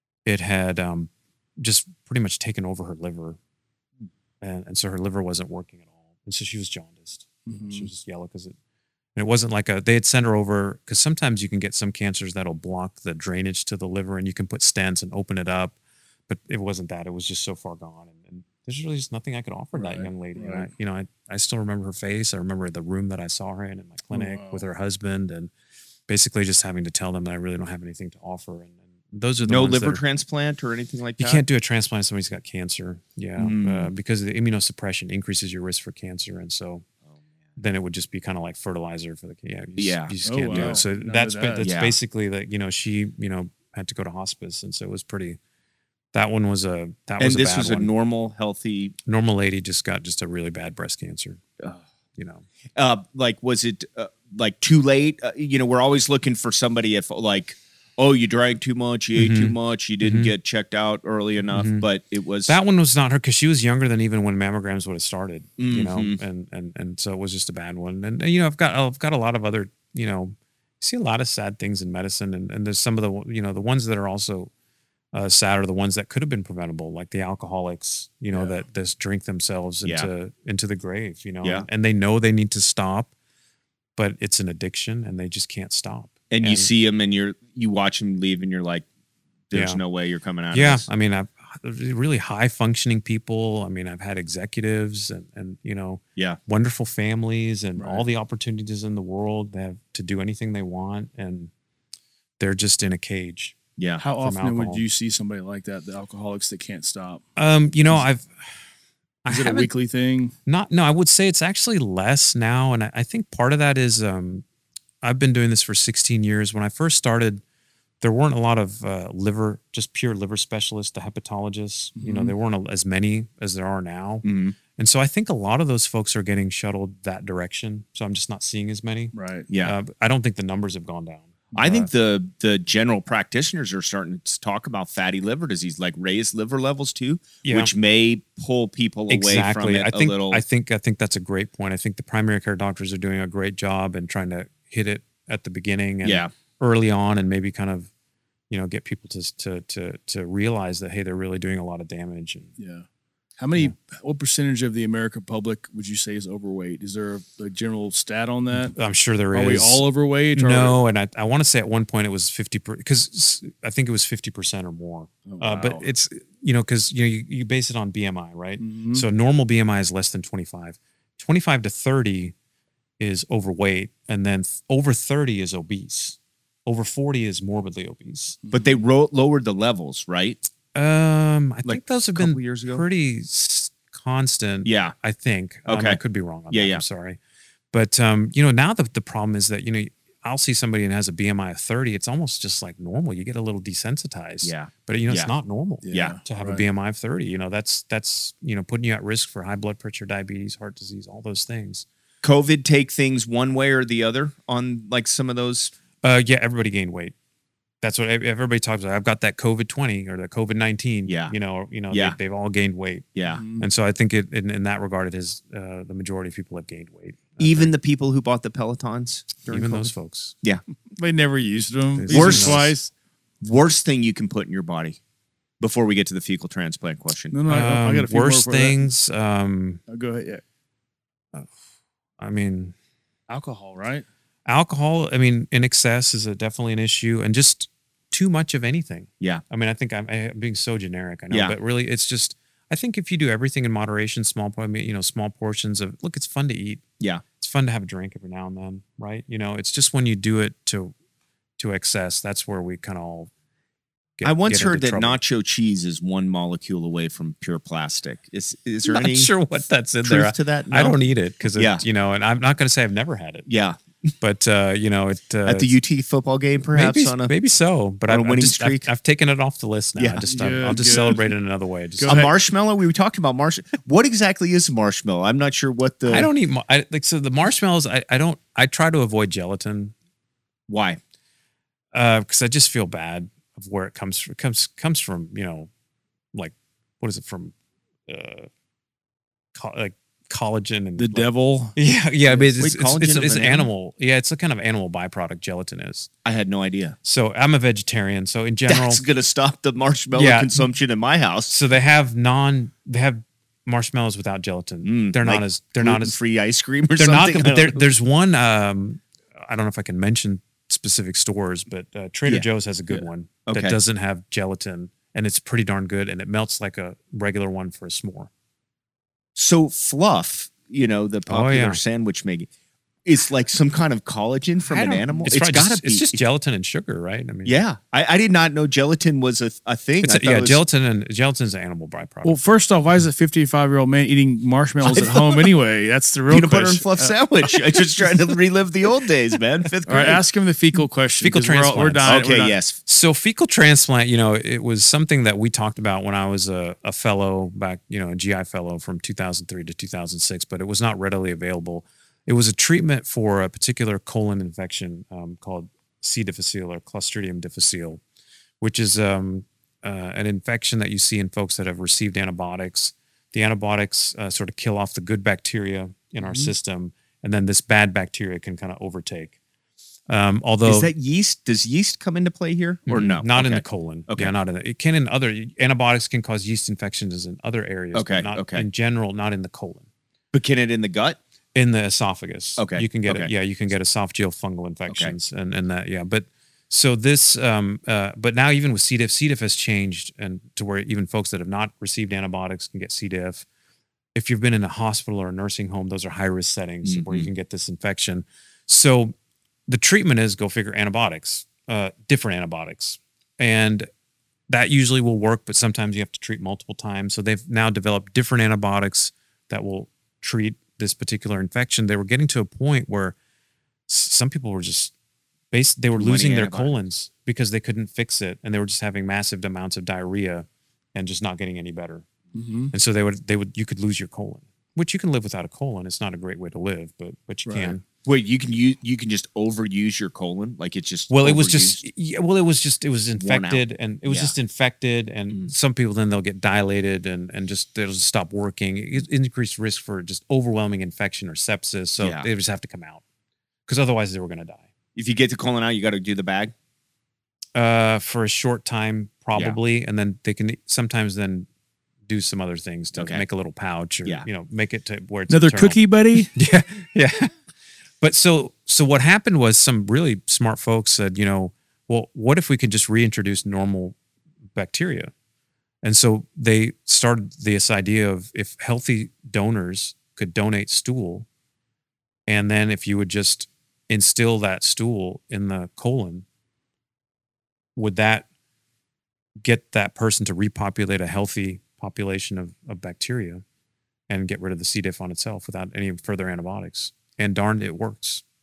it had um, just pretty much taken over her liver and, and so her liver wasn't working at all and so she was jaundiced Mm-hmm. she was just yellow because it and it wasn't like a they had sent her over because sometimes you can get some cancers that'll block the drainage to the liver and you can put stents and open it up but it wasn't that it was just so far gone and, and there's really just nothing i could offer Right, that young lady and right. I, you know I, I still remember her face i remember the room that i saw her in in my clinic Oh, wow. with her husband and basically just having to tell them that i really don't have anything to offer and, and those are the no ones that liver are- transplant or anything like you that. can't do a transplant if somebody's got cancer yeah Mm. uh, because the immunosuppression increases your risk for cancer and so Oh, then it would just be kind of like fertilizer for the yeah you just, Yeah. you just Oh, can't do wow. it so None of that's ba- that. that's Yeah. basically that you know she you know had to go to hospice and so it was pretty that one was a that and was a this bad was a one. normal, healthy. normal lady just got just a really bad breast cancer you know Uh, like, was it uh, like too late? Uh, you know, we're always looking for somebody if like, oh, you drank too much, you ate too Mhm. much, you didn't Mhm. get checked out early enough. Mhm. But it was that one was not her because she was younger than even when mammograms would have started you know Mhm. and and and so it was just a bad one and, and, you know i've got i've got a lot of other you know see a lot of sad things in medicine and, and there's some of the you know the ones that are also uh, sad are the ones that could have been preventable like the alcoholics you know Yeah. that just drink themselves Yeah. into into the grave you know Yeah. and, they know they need to stop but it's an addiction and they just can't stop and you and- see him and you're you watch him leave and you're like, there's Yeah. no way you're coming out. yeah of this. i mean i've really high functioning people i mean i've had executives and and you know Yeah. wonderful families and Right. all the opportunities in the world they have to do anything they want and they're just in a cage yeah. How from often alcohol. would you see somebody like that? The alcoholics that can't stop. um you know i've I Is it a haven't- weekly thing? Not no, I would say it's actually less now, and I, I think part of that is um, I've been doing this for 16 years. When I first started, there weren't a lot of uh, liver, just pure liver specialists, the hepatologists. You know, Mhm. there weren't a, as many as there are now, Mhm. and so I think a lot of those folks are getting shuttled that direction. So I'm just not seeing as many. Right. Yeah. Uh, but I don't think the numbers have gone down. I Uh, think the the general practitioners are starting to talk about fatty liver disease, like raised liver levels too, yeah. which may pull people away from it I a think, little. I think I think that's a great point. I think the primary care doctors are doing a great job and trying to hit it at the beginning and yeah, early on and maybe kind of you know get people to to to to realize that hey they're really doing a lot of damage and Yeah. How many? Yeah. What percentage of the American public would you say is overweight? Is there a, a general stat on that? i'm sure there is Are we all overweight? Or no and i, I want to say at one point it was 50 because i think it was 50% or more Oh, uh, wow. but it's you know because you, know, you you base it on bmi right Mm-hmm. Mhm. so normal bmi is less than 25 25 to 30 is overweight and then th- over 30 is obese over 40 is morbidly obese Mm-hmm. but they ro- lowered the levels, right? um i Like think those A have couple been years ago. pretty s- constant yeah, I think. Um, Okay. I could be wrong on Yeah, that. yeah. I'm sorry. But um, you know, now the, the problem is that, you know, I- I'll see somebody and has a BMI of 30. It's almost just like normal. You get a little desensitized. Yeah. But you know, Yeah. it's not normal. Yeah. To have right. a BMI of 30, you know, that's that's you know putting you at risk for high blood pressure, diabetes, heart disease, all those things. COVID take things one way or the other on like some of those. Uh, yeah, everybody gained weight. That's what ev- everybody talks about. I've got that COVID 20 or the COVID 19. Yeah. You know, or, you know, Yeah. they, have all gained weight. Mm-hmm. Yeah. And so I think it, in, in that regard, it is uh, the majority of people have gained weight. Uh, Even the people who bought the Pelotons. during even COVID. those folks. They never used them. Worse. Worse twice. Worst thing you can put in your body before we get to the fecal transplant question. No, no, I, I Um, got a few worse more for that. things. Um, Oh, go ahead. Yeah. I mean, Alcohol, right? alcohol i mean in excess is a, definitely an issue and just too much of anything Yeah. i mean i think i'm, I'm being so generic i know Yeah. but really it's just i think if you do everything in moderation small por- I mean, you know small portions of look it's fun to eat Yeah. it's fun to have a drink every now and then right you know it's just when you do it to to excess that's where we kind of all get, I once get into heard that trouble. nacho cheese is one molecule away from pure plastic. Is is there not any sure what that's in truth there to that? i No? don't eat it because Yeah. you know and i'm not going to say i've never had it Yeah, but uh you know it uh, at the UT football game, perhaps maybe, on a maybe so, but on I've, a I've winning just- I've- streak? I've, taken it off the list now. Yeah. I just, I'll- Good, I'll just good. celebrate it another way. Just, Go a ahead. marshmallow. We were talking about marsh. What exactly is marshmallow? I'm not sure what the. I don't eat. mar- I, like so the marshmallows. I, I don't. I try to avoid gelatin Why? because I just feel bad of where it comes from. comes comes from. You know, like what is it from? Uh, co- like collagen and The like- devil. Yeah, yeah. But it's Wait, it's, it's, it's, collagen of it's an an animal? animal. Yeah, it's a kind of animal byproduct. Gelatin is. I had no idea. So I'm a vegetarian. So in general, That's gonna stop the marshmallow Yeah. consumption in my house. so they have non. They have marshmallows without gelatin. Mm, they're like not as. They're not as free ice cream or they're not something. the, I but don't there, know. there's one um i don't know if i can mention specific stores but uh, trader Yeah. joe's has a good one Okay. that doesn't have gelatin and it's pretty darn good and it melts like a regular one for a s'more so fluff. You know the popular Oh, yeah. sandwich making. It's like some kind of collagen from I an don't- animal. it's, it's probably gotta just, be. it's just gelatin and sugar right i mean yeah, I, I did not know gelatin was a, a thing. it's I a, thought yeah it was- gelatin and gelatin is an animal byproduct Well, first off, why is a 55 year old man eating marshmallows I at home anyway? That's the real peanut question. butter and Uh, fluff sandwich. I'm just trying to relive the old days, man. Fifth All right, grade. ask him the fecal question. Fecal 'cause we're, all- we're dying. transplants. we're okay, dying. yes. so fecal transplant you know it was something that we talked about when i was a, a fellow back you know a gi fellow from 2003 to 2006 but it was not readily available it was a treatment for a particular colon infection um, called c difficile or clostridium difficile which is um, uh, an infection that you see in folks that have received antibiotics the antibiotics uh, sort of kill off the good bacteria in Mm-hmm. our Mhm. system and then this bad bacteria can kind of overtake um, although Is that yeast? Does yeast come into play here or Mm-mm, no? Mm-hmm. Not in Okay. the colon. Okay. Yeah, not in the, it can in other antibiotics can cause yeast infections in other areas. but Okay, Not, okay. In general, not in the colon. But can it in the gut? In the esophagus. Okay, You can get it. okay. Yeah, you can get esophageal fungal infections and and that. Yeah, but so this um uh but now even with C diff, C diff has changed and to where even folks that have not received antibiotics can get C diff. If you've been in a hospital or a nursing home, those are high risk settings where you Mhm. can get this infection. So the treatment is go figure antibiotics, uh, different antibiotics, and that usually will work. But sometimes you have to treat multiple times. So they've now developed different antibiotics that will treat this particular infection. They were getting to a point where s- some people were just bas they were Too many losing their antibiotics. colons because they couldn't fix it, and they were just having massive amounts of diarrhea and just not getting any better. Mhm. And so they would they would you could lose your colon, which you can live without a colon. It's not a great way to live, but but you Right. can. Wait, you can use you can just overuse your colon, like it's just Well, it was just overused? yeah, well, it was just it was out. infected, and it was Yeah. just infected, and Mm. some people then they'll get dilated and and just they'll just stop working. It- It increased risk for just overwhelming infection or sepsis, so Yeah. they just have to come out because otherwise they were going to die. if you get the colon out, you got to do the bag. Uh, for a short time, probably, and then they can sometimes then do some other things to Okay. make a little pouch or Yeah. you know make it to where it's Another internal. cookie, buddy. Yeah, yeah. But so so what happened was some really smart folks said, you know, well, what if we could just reintroduce normal bacteria? And so they started this idea of if healthy donors could donate stool, and then if you would just instill that stool in the colon, would that get that person to repopulate a healthy population of, of bacteria and get rid of the C. diff on itself without any further antibiotics? And darn, it works.